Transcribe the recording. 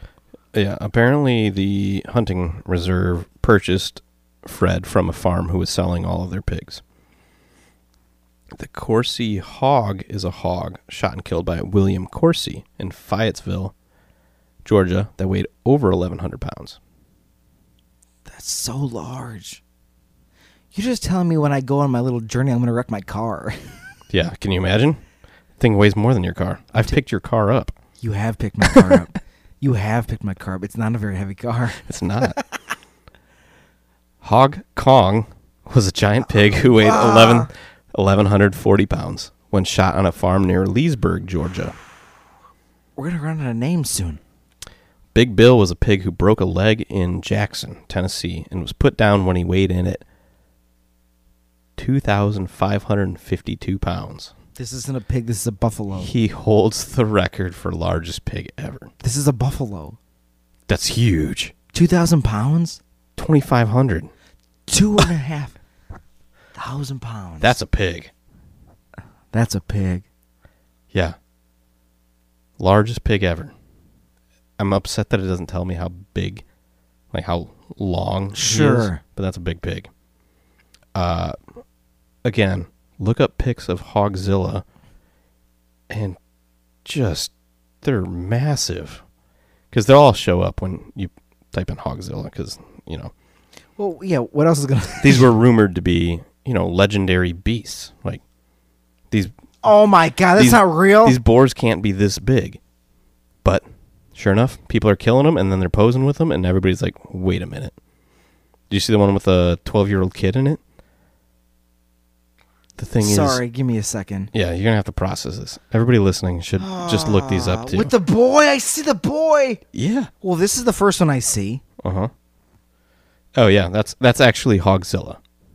Yeah, apparently the hunting reserve purchased Fred from a farm who was selling all of their pigs. The Corsi hog is a hog shot and killed by William Corsi in Fayetteville, Georgia, that weighed over 1,100 pounds. That's so large. You're just telling me when I go on my little journey, I'm gonna wreck my car. Yeah, can you imagine? Thing weighs more than your car. I've picked your car up. you have picked my car up. You have picked my car up. It's not a very heavy car. It's not. Hog Kong was a giant pig who weighed 11, 1,140 pounds when shot on a farm near Leesburg, Georgia. We're gonna run out of names soon. Big Bill was a pig who broke a leg in Jackson, Tennessee, and was put down when he weighed in at 2,552 pounds. This isn't a pig. This is a buffalo. He holds the record for largest pig ever. This is a buffalo. That's huge. Two thousand pounds. 2,500. Two and a half thousand pounds. That's a pig. that's a pig. Yeah. Largest pig ever. I'm upset that it doesn't tell me how big, like how long. he is, Sure. but that's a big pig. Uh, again, look up pics of Hogzilla, and just they're massive, because they'll all show up when you type in Hogzilla, because you know Well, yeah. What else is gonna? these were rumored to be you know legendary beasts. Like these Oh my god, that's These- not real. these boars can't be this big. But sure enough, people are killing them, and then they're posing with them, and everybody's like, "Wait a minute! Do you see the one with the twelve-year-old kid in it?" The thing Sorry, is, give me a second. yeah, you're gonna have to process this. Everybody listening should just look these Uh, up too. With the boy, I see the boy. yeah. Well, this is the first one I see. Uh huh. Oh yeah, that's that's actually Hogzilla,